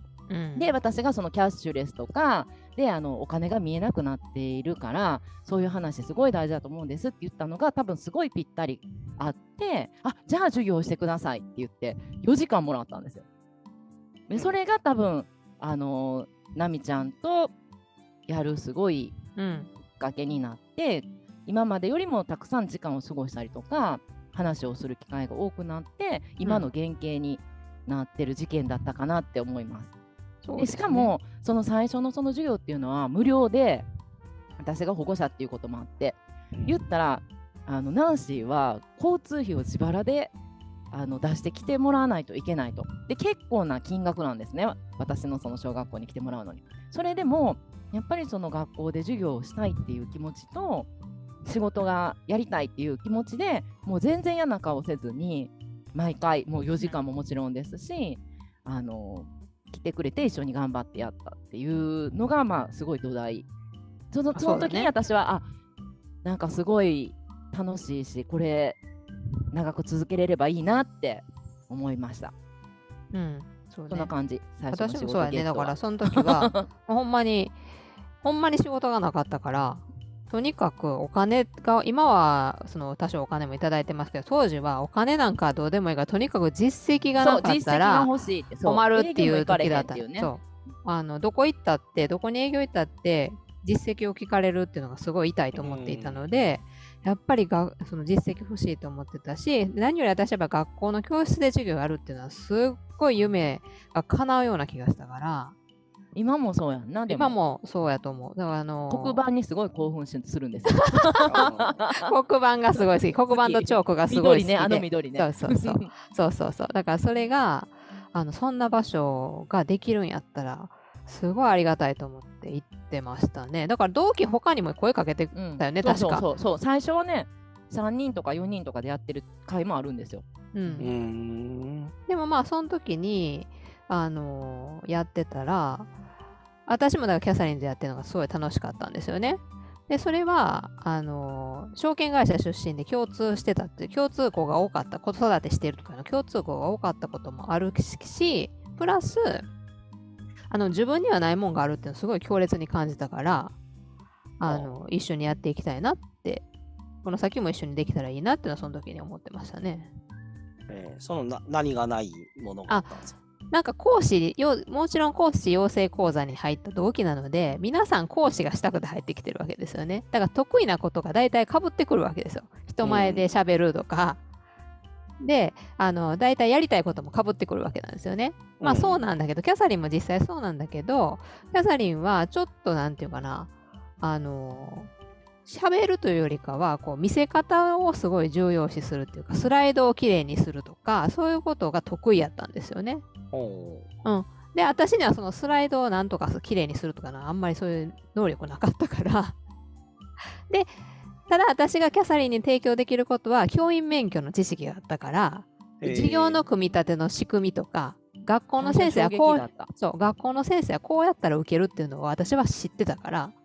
うんで私がそのキャッシュレスとかであのお金が見えなくなっているからそういう話すごい大事だと思うんですって言ったのが多分すごいぴったりあってあじゃあ授業してくださいって言って4時間もらったんですよ。でそれが多分あの奈美ちゃんとやるすごいうんきっかけになって今までよりもたくさん時間を過ごしたりとか話をする機会が多くなって今の原型になってる事件だったかなって思います。ね。でしかもその最初のその授業っていうのは無料で私が保護者っていうこともあって言ったらあのナンシーは交通費を自腹であの出してきてもらわないといけないと。で結構な金額なんですね。私のその小学校に来てもらうのに。それでもやっぱりその学校で授業をしたいっていう気持ちと仕事がやりたいっていう気持ちでもう全然嫌な顔せずに毎回もう4時間ももちろんですしあの来てくれて一緒に頑張ってやったっていうのがまあすごい土台。そのあその時にそうだね私はあなんかすごい楽しいしこれ長く続けれればいいなって思いました。うんそうね。そんな感じ。私もそうやね。だからその時は ほんまにほんまに仕事がなかったからとにかくお金が今はその多少お金もいただいてますけど当時はお金なんかどうでもいいからとにかく実績がなかったら困るっていう時だったそう。あのどこ行ったってどこに営業行ったって実績を聞かれるっていうのがすごい痛いと思っていたので、やっぱりがその実績欲しいと思ってたし何より私は学校の教室で授業やるっていうのはすっごい夢が叶うような気がしたから今もそうやんなでも。今もそうやと思う。だからあの黒板にすごい興奮しするんですよ。黒板がすごい好き。黒板とチョークがすごい好きで。緑ねあの緑ね。そうそうそう。そうそうそう。だからそれが、あの、そんな場所ができるんやったら、すごいありがたいと思って行ってましたね。だから同期他にも声かけて、うんだよねそう確か。そうそうそう。最初はね3人とか4人とかでやってる会もあるんですよ。うん。うん。でもまあ、その時に、あのやってたら、私もだからキャサリンズやってるのがすごい楽しかったんですよね。で、それは、あの証券会社出身で共通してたって、共通項が多かった、子育てしてるとかの共通項が多かったこともあるし、プラス、あの、自分にはないもんがあるっていうのすごい強烈に感じたから、あの、一緒にやっていきたいなって、この先も一緒にできたらいいなっていうのはその時に思ってましたね。えーそのな何がないものがあったんですか？なんか講師よ、もちろん講師養成講座に入った同期なので、皆さん講師がしたくて入ってきてるわけですよね。だから得意なことが大体かぶってくるわけですよ。人前で喋るとか。で、あの、大体やりたいこともかぶってくるわけなんですよね。まあそうなんだけど、キャサリンも実際そうなんだけど、キャサリンはちょっとなんていうかな、あの喋るというよりかはこう見せ方をすごい重要視するっていうかスライドをきれいにするとかそういうことが得意やったんですよね。おで私にはそのスライドをなんとかきれいにするとかなあんまりそういう能力なかったから。でただ私がキャサリンに提供できることは教員免許の知識があったから授業の組み立ての仕組みとか学校の先生はこうそう学校の先生はこうやったら受けるっていうのを私は知ってたから、うん、